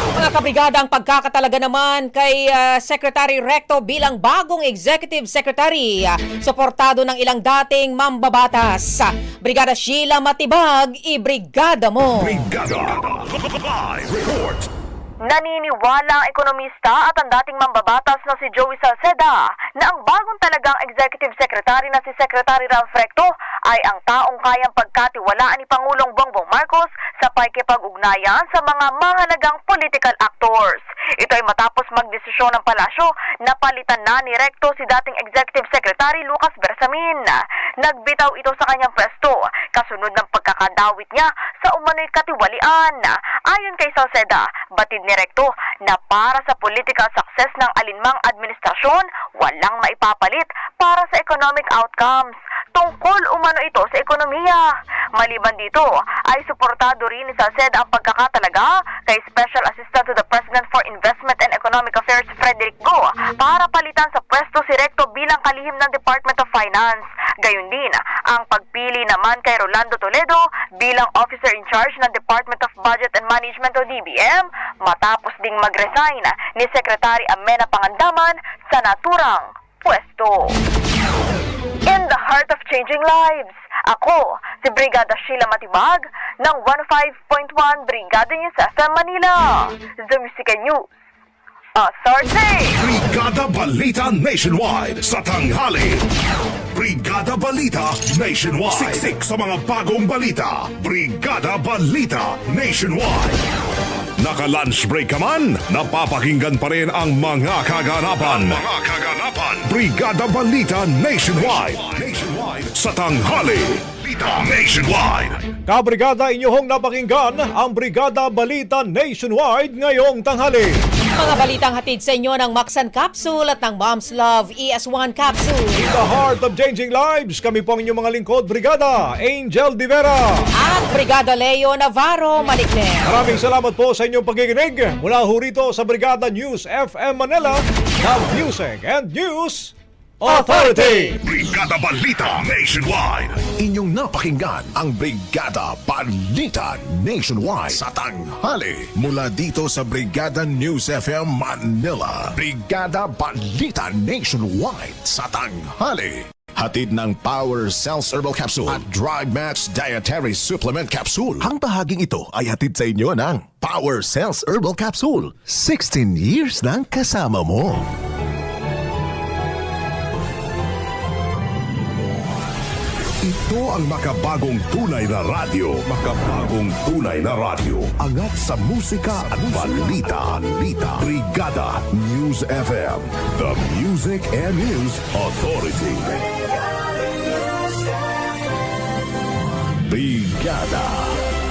Mga kabrigada, ang pagkakatalaga naman kay ah, Secretary Recto bilang bagong Executive Secretary, ah, suportado ng ilang dating mambabatas. Brigada Sheila Matibag, ibrigada mo! Brigada Live Report Naniniwala ang ekonomista at ang dating mambabatas na si Joey Salceda na ang bagong talagang executive secretary na si Secretary Ralph Recto ay ang taong kayang pagkatiwalaan ni Pangulong Bongbong Marcos sa pakikipag-ugnayan sa mga mahalagang political actors. Ito ay matapos magdesisyon ng palasyo na palitan na ni Recto si dating executive secretary Lucas Bersamin. Nagbitaw ito sa kanyang pwesto kasunod ng pagkakadawit niya sa umano'y katiwalian. Ayon kay Salceda, batid ni Recto na para sa political success ng alinmang administrasyon, walang maipapalit para sa economic outcomes. Tungkol umano ito sa ekonomiya. Maliban dito, ay suportado rin ni Salceda ang pagkakatalaga kay Special Assistant to the President for Investment and Economic Affairs Frederick Go para palitan sa pwesto si Recto bilang kalihim ng Department of Finance. Gayun din, ang pagpili naman kay Rolando Toledo bilang Officer in Charge ng Department of Budget and Management o DBM matapos ding mag-resign ni Secretary Amena Pangandaman sa naturang pwesto. In the heart of changing lives, ako, si Brigada Sheila Matibag ng 105.1 Brigada News FM Manila. The Music News Authority. Brigada Balita Nationwide sa tanghali. Brigada Balita Nationwide. Siksik sa mga bagong balita. Brigada Balita Nationwide. Naka-lunch break ka man, napapakinggan pa rin ang mga kaganapan. Mga kaganapan. Brigada Balita Nationwide. Nationwide sa tanghali. Balita Nationwide. Kabrigada, inyong napakinggan ang Brigada Balita Nationwide ngayong tanghali. Mga balitang hatid sa inyo ng Maxan Capsule at ng Mom's Love ES1 Capsule. In the heart of changing lives, kami po ang inyong mga lingkod, Brigada Angel Divera. At Brigada Leo Navarro Malikner. Maraming salamat po sa inyong pakikinig mula ho rito sa Brigada News FM Manila, the Music and News Authority. Brigada Balita Nationwide. Inyong napakinggan ang Brigada Balita Nationwide sa tanghali mula dito sa Brigada News FM Manila. Brigada Balita Nationwide sa tanghali. Hatid ng Power Cells Herbal Capsule at Drive Match Dietary Supplement Capsule. Ang bahaging ito ay hatid sa inyo ng Power Cells Herbal Capsule. 16 years nang kasama mo. Ito ang makabagong tunay na radyo. Makabagong tunay na radyo. Angat sa musika at balita. balita. Brigada News FM. The Music and News Authority. Brigada